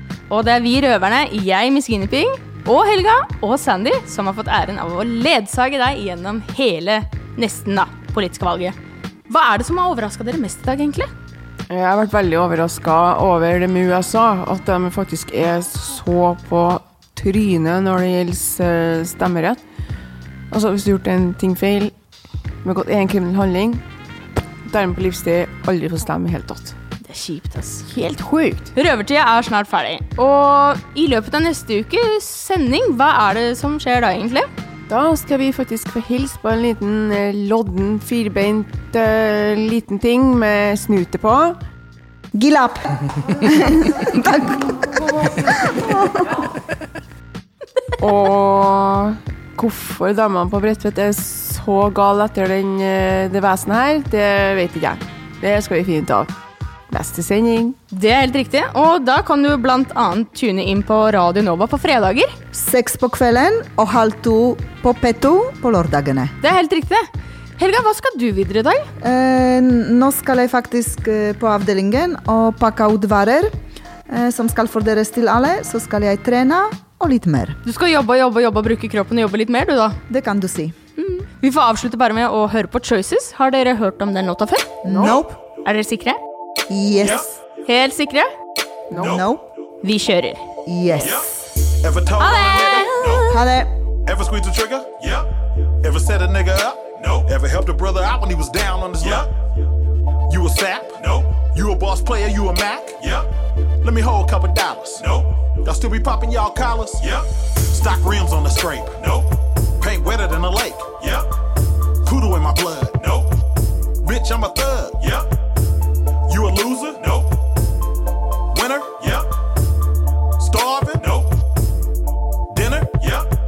Og det er vi røverne, jeg Miss Guinevere og Helga og Sandy, som har fått æren av å ledsage deg gjennom hele nesten da, politiske valget. Hva er det som har overraska dere mest i dag, egentlig? Jeg har vært veldig overraska over det med USA, at de faktisk er så på trynet når det gjelder eh, stemmerett. Altså, hvis du har gjort en ting feil, begått en kriminell handling, dermed på livstid, aldri få stemme i det hele tatt. Det er kjipt, ass. Helt sjukt. Røvertida er snart ferdig. Og i løpet av neste ukes sending, hva er det som skjer da, egentlig? Da skal vi faktisk få hilse på en liten eh, lodden, firbeint uh, liten ting med snute på. Gilap. Og hvorfor damene på Bredtvet er så gale etter den, eh, det vesenet her, det vet ikke jeg. Det skal vi finne ut av. Beste sending. Det er helt riktig, og da kan du annet tune inn på Radio Nova på fredager. Seks på kvelden og halv to på P2 på lørdagene. Det er helt riktig. Helga, hva skal du videre i dag? Eh, nå skal jeg faktisk eh, på avdelingen og pakke ut varer eh, som skal fordeles til alle. Så skal jeg trene og litt mer. Du skal jobbe og jobbe jobbe bruke kroppen og jobbe litt mer, du da? Det kan du si. Vi får avslutte bare med å høre på Choices. Har dere hørt om den låta før? Nope. Er dere sikre? Yes. Helt sikre? No. no. Vi kjører. Yes. Ever told Ha a nigga? Ha det. Ever squeeze the trigger? Yeah. Ever set a nigga up? No. Ever helped a brother out when he was down on his luck? You a sap? No. You a boss player? You a Mac? Yeah. Let me hold a couple dollars. No. Y'all still be popping y'all collars? Yeah. Stock rims on the scrape? No. Paint wetter than a lake? Yeah. Poodle in my blood? No. Bitch, I'm a thug? Yeah. You a loser? No. Winner? Yeah. Starving? No. Dinner? Yeah.